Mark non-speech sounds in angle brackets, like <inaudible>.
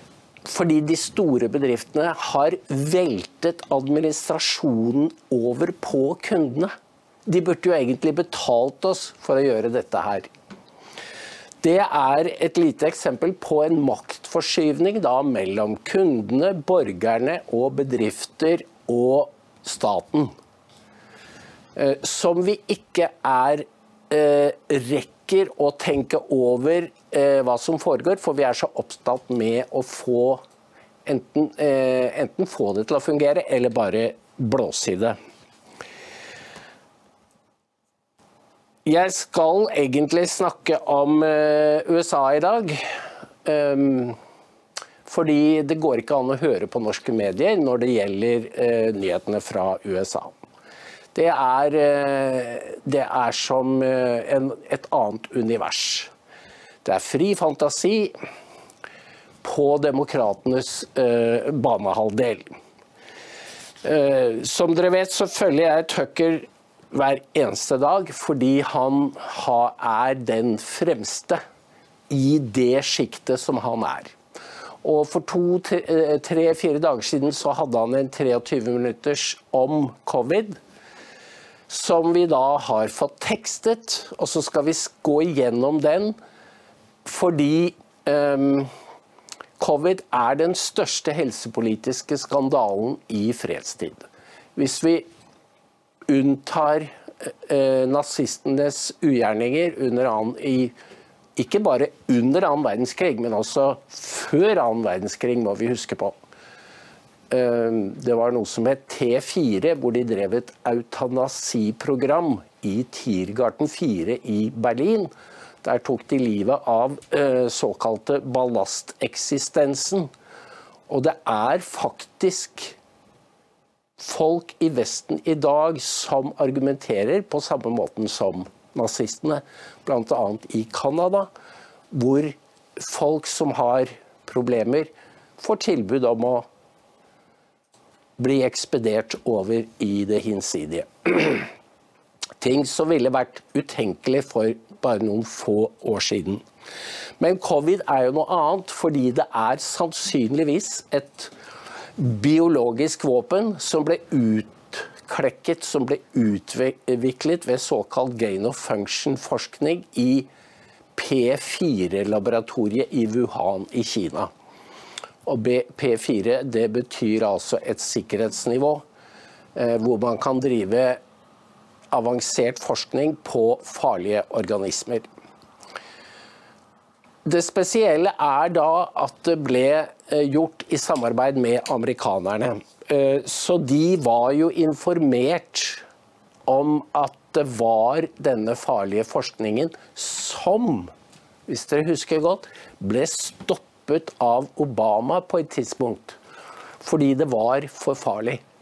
Fordi de store bedriftene har veltet administrasjonen over på kundene. De burde jo egentlig betalt oss for å gjøre dette her. Det er et lite eksempel på en maktforskyvning da, mellom kundene, borgerne og bedrifter og staten. Eh, som vi ikke er eh, rekker å tenke over eh, hva som foregår, for vi er så opptatt med å få enten, enten få det til å fungere, eller bare blåse i det. Jeg skal egentlig snakke om uh, USA i dag. Um, fordi det går ikke an å høre på norske medier når det gjelder uh, nyhetene fra USA. Det er, uh, det er som en, et annet univers. Det er fri fantasi på demokratenes banehalvdel. som dere vet, så følger jeg Tucker hver eneste dag, fordi han er den fremste i det sjiktet som han er. Og For to-tre-fire eh, dager siden så hadde han en 23 minutters om covid. Som vi da har fått tekstet, og så skal vi gå igjennom den. Fordi um, covid er den største helsepolitiske skandalen i fredstid. Hvis vi unntar eh, nazistenes ugjerninger annen, i, ikke bare under annen verdenskrig, men også før annen verdenskrig, må vi huske på. Eh, det var noe som het T4, hvor de drev et eutanasiprogram i Tiergarten 4 i Berlin. Der tok de livet av eh, såkalte ballasteksistensen. Og det er faktisk folk i Vesten i dag som argumenterer på samme måten som nazistene, bl.a. i Canada, hvor folk som har problemer, får tilbud om å bli ekspedert over i det hinsidige. <clears throat> Ting som ville vært utenkelig for bare noen få år siden. Men covid er jo noe annet, fordi det er sannsynligvis et biologisk våpen som ble utklekket, som ble utviklet ved såkalt gain of function-forskning i P4-laboratoriet i Wuhan i Kina. Og P4 det betyr altså et sikkerhetsnivå eh, hvor man kan drive avansert forskning på farlige organismer. Det spesielle er da at det ble eh, gjort i samarbeid med amerikanerne. Eh, så de var jo informert om at det var denne farlige forskningen som, hvis dere husker godt, ble stoppet av Obama på et tidspunkt. Fordi det var for farlig.